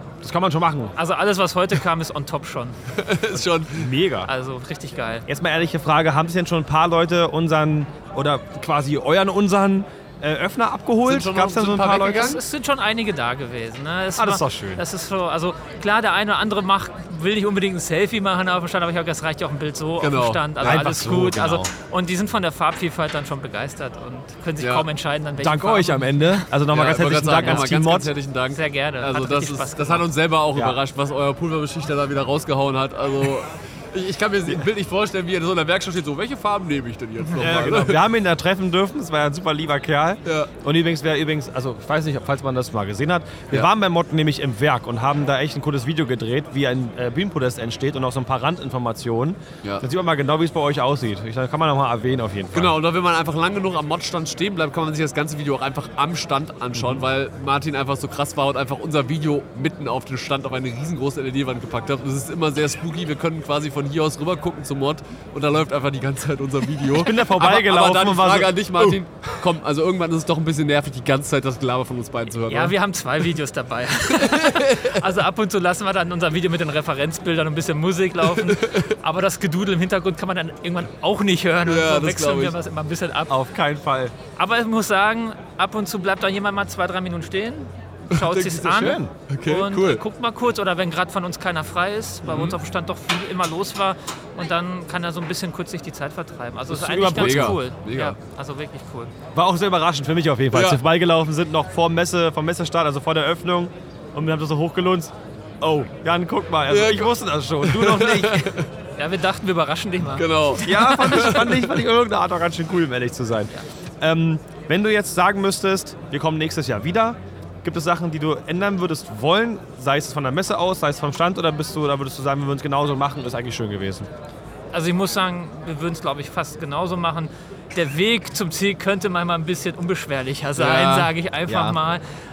Das kann man schon machen. also alles, was heute kam, ist on top schon. ist schon. Mega. Also richtig geil. Jetzt mal ehrliche Frage, haben sich denn schon ein paar Leute unseren, oder quasi euren, unseren äh, Öffner abgeholt? Sind schon Gab's noch- denn so sind ein ein paar paar Leute? weggegangen? Es, es sind schon einige da gewesen. Ne? Es Ah, das war- ist doch schön. Das ist so, also klar, der eine oder andere macht, will nicht unbedingt ein Selfie machen auf dem Stand, aber ich glaube, das reicht ja auch ein Bild so auf Genau. dem Stand. Also Einfach alles so, gut. genau. Also, und die sind von der Farbvielfalt dann schon begeistert und können sich Ja. kaum entscheiden, an welchen Dank Farben. euch am Ende. Also nochmal ganz ich wollte herzlichen gerade Dank sagen, ans nochmal Team ganz, Mod. ganz herzlichen Dank. Sehr gerne. Hat Also das, richtig Spaß ist, das hat uns selber auch überrascht, was euer Pulverbeschichter da wieder rausgehauen hat. Also ich, ich kann mir ein Bild nicht vorstellen, wie er so in der Werkstatt steht, so welche Farben nehme ich denn jetzt ne? nochmal? Ja, genau. Wir haben ihn da treffen dürfen, es war ja ein super lieber Kerl. Ja. Und übrigens, wer übrigens, also ich weiß nicht, falls man das mal gesehen hat, wir Ja. waren beim Mod nämlich im Werk und haben da echt ein cooles Video gedreht, wie ein äh, Bühnenpodest entsteht und auch so ein paar Randinformationen. Ja. Dann sieht man mal genau, wie es bei euch aussieht. Ich, sag, kann man nochmal erwähnen auf jeden Fall. Genau, und wenn man einfach lang genug am Modstand stehen bleibt, kann man sich das ganze Video auch einfach am Stand anschauen, Mhm. weil Martin einfach so krass war und einfach unser Video mitten auf den Stand auf eine riesengroße LED-Wand gepackt hat. Und es ist immer sehr spooky. Wir können quasi von hier aus rüber gucken zum Mod und da läuft einfach die ganze Zeit unser Video. Ich bin da vorbeigelaufen Aber, aber dann die und war Frage so, an dich, Martin. oh. Komm, also irgendwann ist es doch ein bisschen nervig, die ganze Zeit das Gelaber von uns beiden zu hören. Ja, ne? oder? wir haben zwei Videos dabei. also ab und zu lassen wir dann unser Video mit den Referenzbildern und ein bisschen Musik laufen. Aber das Gedudel im Hintergrund kann man dann irgendwann auch nicht hören. Und Ja, das so glaub wechseln ich. wir das immer ein bisschen ab. Auf keinen Fall. Aber ich muss sagen, ab und zu bleibt da jemand mal zwei, drei Minuten stehen, schaut Das ist sich's ja an schön. Okay, und äh, cool. Mhm. guckt mal kurz. Oder wenn gerade von uns keiner frei ist, weil bei uns auf dem Stand doch viel immer los war. Und dann kann er so ein bisschen kurz sich die Zeit vertreiben. Also ist eigentlich ganz überbrücken. Mega, cool. mega. Ja, also wirklich cool. War auch sehr überraschend für mich auf jeden Fall. Ja. Als wir vorbeigelaufen sind, noch vor dem Messe, vom Messestart, also vor der Öffnung, und wir haben das so hochgelunzt. Oh, Jan, guck mal. Also Ja, ich wusste das schon, du noch nicht. Ja, wir dachten, wir überraschen dich mal. Genau. Ja, fand ich, fand ich, fand ich irgendeine Art auch ganz schön cool, um ehrlich zu sein. Ähm, wenn du jetzt sagen müsstest, wir kommen nächstes Jahr wieder, gibt es Sachen, die du ändern würdest wollen, sei es von der Messe aus, sei es vom Stand, oder bist du, oder würdest du sagen, wenn wir uns genauso machen, ist eigentlich schön gewesen? Also ich muss sagen, wir würden es, glaube ich, fast genauso machen. Der Weg zum Ziel könnte manchmal ein bisschen unbeschwerlicher sein, Ja, sage ich einfach ja. mal.